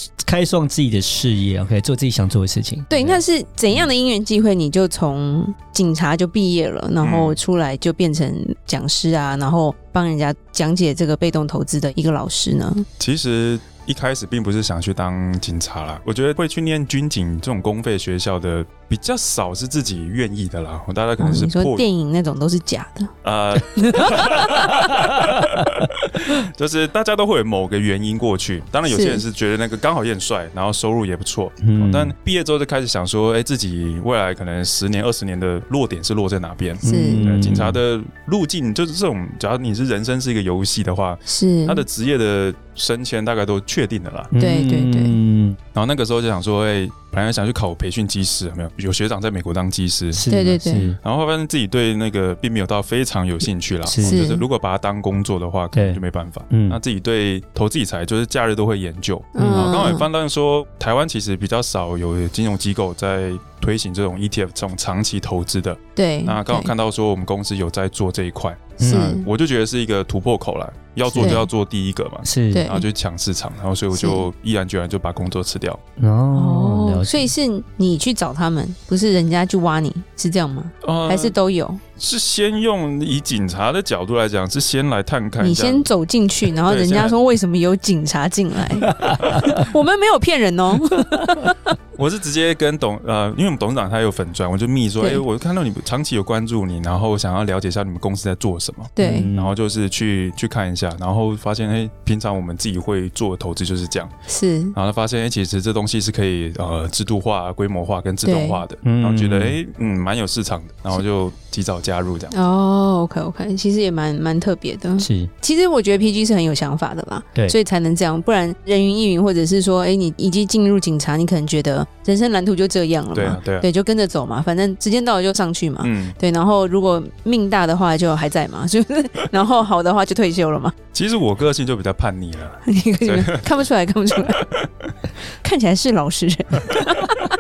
开创自己的事业，OK，做自己想做的事情。对，那是怎样的因缘机会，你就从警察就毕业了，然后出来就变成讲师啊，然后帮人家讲解这个被动投资的一个老师呢？其实一开始并不是想去当警察啦，我觉得会去念军警这种公费学校的比较少是自己愿意的啦。我大概可哦能是你说迫于、电影那种都是假的，呃， 就是大家都会有某个原因过去。当然，有些人是是觉得那个刚好也很帅，然后收入也不错，嗯哦但毕业之后就开始想说，哎、自己未来可能十年、二十年的落点是落在哪边？是嗯对，呃警察的路径就是这种。只要你是人生是一个游戏的话，是他的职业的升迁大概都确定的啦。对对对嗯然后那个时候就想说，哎、本来想去考培训技师，有没有有学长在美国当技师，是对对对是然后后来发现自己对那个并没有到非常有兴趣啦。是就是如果把它当工作的话，可对能就没办法。嗯那自己对投资理财，就是假日都会研究。嗯啊，刚好也翻到说，台湾其实比较少有金融机构在推行这种 ETF 这种长期投资的。对，那刚好对看到说我们公司有在做这一块，是嗯我就觉得是一个突破口啦，要做是就要做第一个嘛，是对然后就抢市场，然后所以我就毅然决然就把工作辞掉。哦，哦了，解所以是你去找他们，不是人家去挖你，是这样吗？呃还是都有？是先用以警察的角度来讲，是先来探看一你下先走进去，然后对人现家在说为什么有警察进 来？我们没有骗人哦。嗯我是直接跟董呃，因为我们董事长他有粉砖，我就密说，哎、对我看到你长期有关注你，然后想要了解一下你们公司在做什么，对，嗯然后就是去去看一下，然后发现，哎、平常我们自己会做的投资就是这样，是然后发现，哎、其实这东西是可以呃制度化、规模化跟自动化的，嗯然后觉得，哎、嗯，蛮有市场的，然后就及早加入这样。哦，OK OK，其实也蛮蛮特别的。是其实我觉得 PG 是很有想法的啦，对所以才能这样，不然人云亦云，或者是说，哎，你已经进入警察，你可能觉得人生蓝图就这样了嘛，对啊，对啊，对就跟着走嘛，反正时间到了就上去嘛。嗯，对，然后如果命大的话就还在嘛， 就是然后好的话就退休了嘛。 其实我个性就比较叛逆了，你 看不出来，看不出来，看起来是老实人。